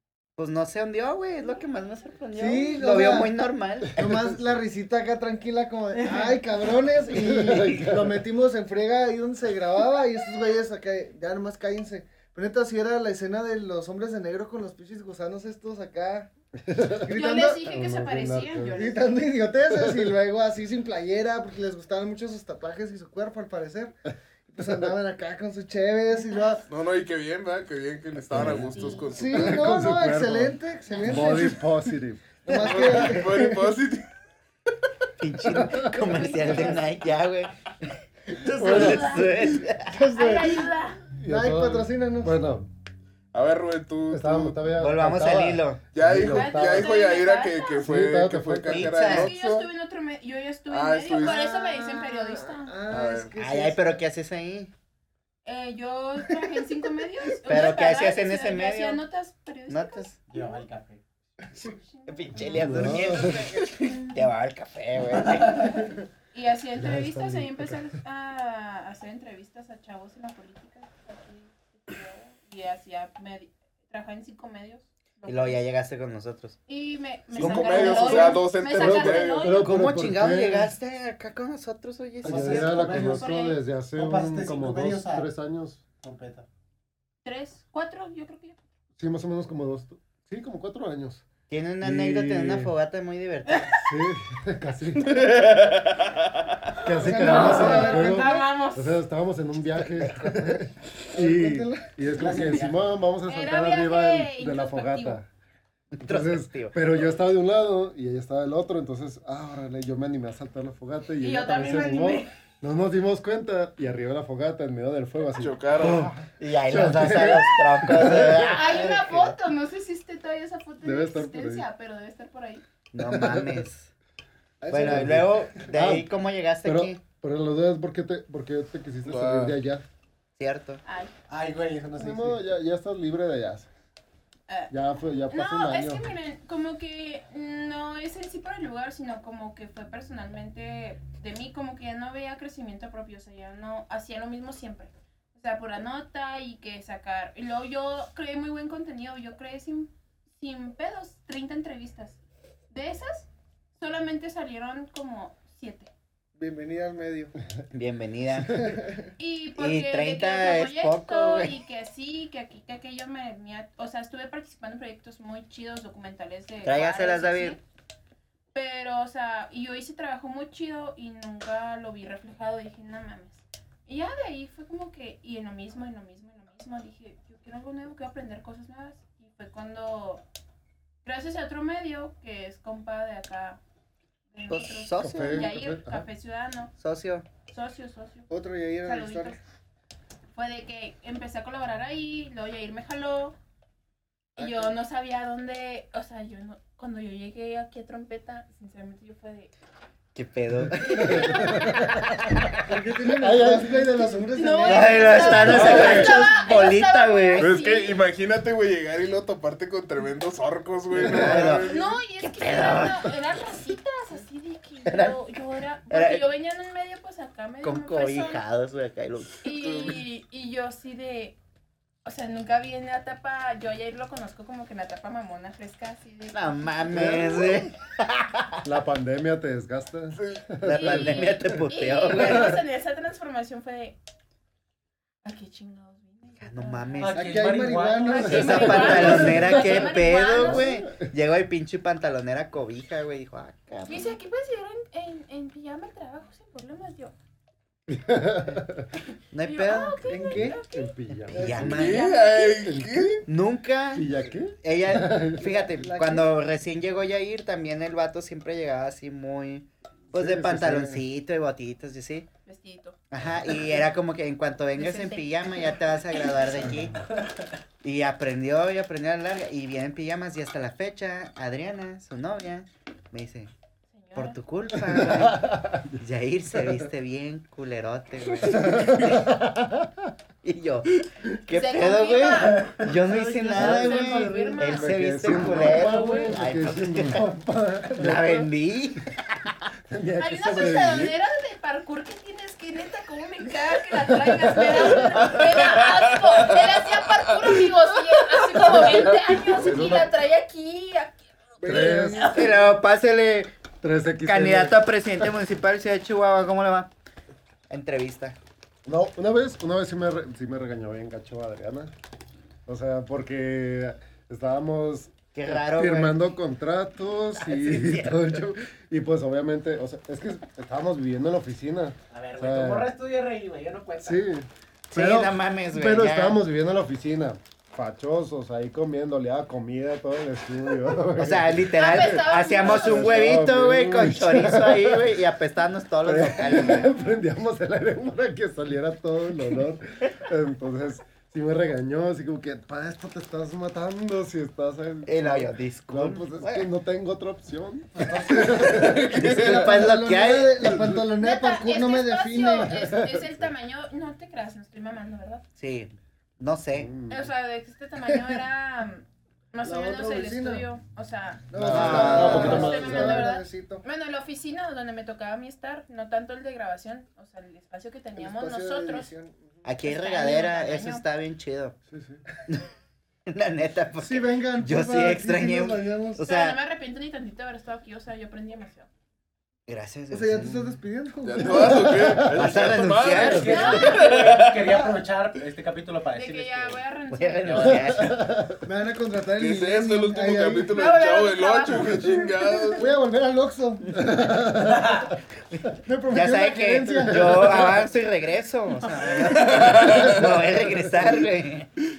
pues no se hundió, güey, es lo que más me sorprendió. Sí, lo o vio sea- muy normal. Nomás la risita acá tranquila, como de, ay, cabrones. Y lo metimos en frega ahí donde se grababa. Y estos güeyes acá, ya nomás cállense. Pero neta, si era la escena de los hombres de negro con los pinches gusanos estos acá. Yo Gritando, les dije que se parecían. Yo les gritando idioteces y luego así sin playera, porque les gustaban mucho sus tatuajes y su cuerpo al parecer. Y pues andaban acá con sus cheves y lo. No, no, y qué bien, ¿verdad? Qué bien que le estaban a gustos con su... Sí, Con no, su no, cuerpo. excelente, excelente. Body positive. pues, Nomás que. Body positive. Pinche comercial de Nike, ya, güey. Entonces, ¡Ay, ayuda! Y a Nike, todo- patrocínanos. Bueno, A ver, Rubén, tú. estábamos tú- todavía. volvamos faltaba- al hilo. Ya Sí, dijo, lo ya estaba. dijo Yaira que, que Sí, fue, estaba, que que fue fue cajera Es que de yo estuve Oxxo. en otro medio, yo ya estuve Ah, en medio, estuviste. por eso me dicen periodista. A Ah, ver. es que Ay, sí, ay, sí. pero ¿qué haces ahí? Eh, yo trabajé en cinco medios. Pero, Una ¿qué hacías parada, en yo ese hacía- yo Hacía medio? notas periodísticas. ¿Notas? Llevaba el café. pues, Pinche Elias durmiendo. Te va el café, güey. Y hacía entrevistas, ahí empecé a hacer entrevistas a chavos en la política. aquí, Y hacía, medi- trabajaba en cinco medios. Y luego ya llegaste con nosotros. Y me, me Cinco sacaron medios, del o sea, hoyo, dos me enteros sacaron del medios. hoyo. ¿Cómo pero ¿por chingados qué? llegaste acá con nosotros, oye? Sí, es Yo Allá era cierto. la Porque- conozco desde hace No un- pasaste cinco como dos, medios a- tres años. Completa. Tres, cuatro, yo creo que ya. Sí, más o menos como dos. Sí, como cuatro años. Tiene una anécdota en una Y- fogata muy divertida. Sí, casi. casi quedamos en el juego. Ah, vamos. O sea, estábamos en un viaje. y, Cuéntala. y es como que Simón, vamos a Era saltar viaje arriba del- de la introspectivo. fogata. Entonces, Introspectivo. pero yo estaba de un lado y ella estaba del otro, entonces, ah, órale, yo me animé a saltar la fogata y, Y ella yo también me se animó. animé. No nos dimos cuenta y arriba de la fogata, en medio del fuego, así. Chocaron. ¡pum! Y ahí los dos a los troncos. ¿eh? güey. Hay una foto, no sé si esté todavía esa foto Debe en estar por existencia, pero debe estar por ahí. No mames. Ahí se Bueno, me y luego, de Ah, ahí, ¿cómo llegaste Pero, aquí? pero la duda es por qué te, por qué te quisiste Wow. salir de allá. Cierto. Ay. Ay, güey, Ah, eso no se Ni modo, dice. ya, ya estás libre de allá. Ah. Ya, fue, ya pasó un No, es año. que miren, como que no es en sí por el lugar, sino como que fue personalmente de mí, como que ya no veía crecimiento propio, o sea, ya no hacía lo mismo siempre. O sea, pura nota y que sacar. Y luego yo creé muy buen contenido, yo creé sin, sin pedos 30 entrevistas. De esas, solamente salieron como 7. Bienvenida al medio. Bienvenida. Y porque de que 30 otro es poco, güey. y que sí, que aquí, que aquello me, me- O sea, estuve participando en proyectos muy chidos, documentales de. Tráigaselas, bares y David. así. Pero, o sea, y yo hice trabajo muy chido y nunca lo vi reflejado. Dije, no mames. Y ya de ahí fue como que, y en lo mismo, en lo mismo, en lo mismo. Dije, yo quiero algo nuevo, quiero aprender cosas nuevas. Y fue cuando, gracias a otro medio, que es compa de acá, de Pues, nosotros, socio, Café, Yair, café, ajá. Café Ciudadano, socio. socio, socio Otro ya era la saluditos. historia. Fue de que empecé a colaborar ahí, luego Yair me jaló. Ah, Y yo claro. no sabía dónde, o sea, yo no, cuando yo llegué aquí a Trompeta, sinceramente yo fue de, ¿Qué pedo? ¿Por qué tienen Ay, el ay. cosplay de los hombres No, en Ay, lo están no, haciendo estaba- hechos bolita, güey. Pero es que imagínate, güey, llegar y luego toparte con tremendos orcos, güey. No, Pero- mames. no, y es que eran, eran racitas, así de que yo, yo era, porque era- yo venía en un medio, pues acá medio Con una persona. cobijados, güey, acá. y lo- Y, y yo así de. O sea, nunca vi en la tapa. Yo a Yair lo conozco como que en la tapa mamona fresca, así de. No mames, güey. La pandemia te desgasta. La Y- pandemia te puteó, Y güey. bueno, pues, en esa transformación fue de. ¿A qué chingados vine? Ah, No mames. Aquí Aquí hay marihuana. Aquí hay Esa marihuana. pantalonera, qué Marihuana. pedo, güey. Llegó el pinche pantalonera cobija, güey. Dijo, ah, cabrón. Me dice, aquí puedes llegar en, en, en pijama al trabajo sin problemas. Yo, No hay yo, pedo. ah, ok, ¿En güey, qué? ok. En pijama. Pijama. ¿Qué? Ay, ¿qué? Nunca. ¿Y ya qué? Ella, fíjate, La que- cuando recién llegó Yair, también el vato siempre llegaba así muy, pues Sí, de sí, sí. pantaloncito y botitas y así. Vestidito. Ajá, y era como que en cuanto vengas en Decente. pijama ya te vas a graduar de aquí. Y aprendió y aprendió a la larga. Y viene en pijamas y hasta la fecha, Adriana, su novia, me dice, Señora. por tu culpa, güey, Yair se viste bien culerote, güey. Y yo, ¿qué Se pedo, confirma. güey? Yo no hice Se nada, güey. confirma. Él Me se quedé viste sin ropa, culero, güey. güey, me Ay, quedé pues, sin ropa. La vendí. Tenía que Hay unas sobrevivir. pantalonera de parkour que tienes que neta, cómo me caga que la traigas, me da, me da asco, él hacía parkour, amigos, y hace como 20 años, Pues y la trae aquí, aquí. Tres, Y luego pásele, tres XL. candidato a presidente municipal Ciudad de Chihuahua, ¿cómo le va? Entrevista. No, una vez, una vez sí me, re- sí me regañó bien gacho Adriana. O sea, porque estábamos Qué raro, güey. Ah, firmando contratos Sí, y es todo el show. Y pues obviamente, o sea, es que estábamos viviendo en la oficina. A ver, güey, tu Ah. morra estudia reír, güey, yo no cuento. Sí. Sí, Pero, no mames, güey. pero ya. estábamos viviendo en la oficina. fachosos ahí comiéndole a comida a todo el estudio. O sea, literal, Apestaba hacíamos un mucho. huevito, güey, con Apestaba chorizo ahí, güey, y apestarnos todos los locales, güey. prendíamos el aire para que saliera todo el olor. Entonces, sí me regañó, así como que, para esto te estás matando si estás... en- Y no, yo, No, disculpa. pues es que no tengo otra opción. disculpa, es lo que hay. La pantalonera de Neta, parkour no me este espacio define. Es, es el tamaño, no te creas, no estoy mamando, ¿verdad? Sí, no sé. Mm. O sea, de este tamaño era mm, más La o menos otra el vecina. estudio. O sea, No, No, está- no, poquito está más, bien, no. la verdad, besito. bueno, la oficina donde me tocaba a mí estar, no tanto el de grabación, o sea, el espacio que El teníamos espacio de nosotros. división. Aquí hay Está regadera, bien, eso tamaño. está bien chido. Sí, sí. La neta, porque Sí, vengan. Yo porfa, sí aquí extrañé un- nos bañamos. o O sea- sea, no me arrepiento ni tantito de haber estado aquí, o sea, yo aprendí demasiado. Gracias. O sea, ya te García. estás despidiendo. ¿Ya güey. te vas o qué? ¿Vas a Es renunciar? que- quería- Quería aprovechar este capítulo para De que decirles ya que- voy a Voy a renunciar. renunciar. Me van a contratar el ¿Qué es Millennium. esto? El último Ay, ay. capítulo No, del Chavo ya, del ya, 8, qué chingados. Voy a volver al Oxxo. Me Ya prometieron sabes la que gerencia. yo avanzo y regreso. O sea, no voy a regresar, güey.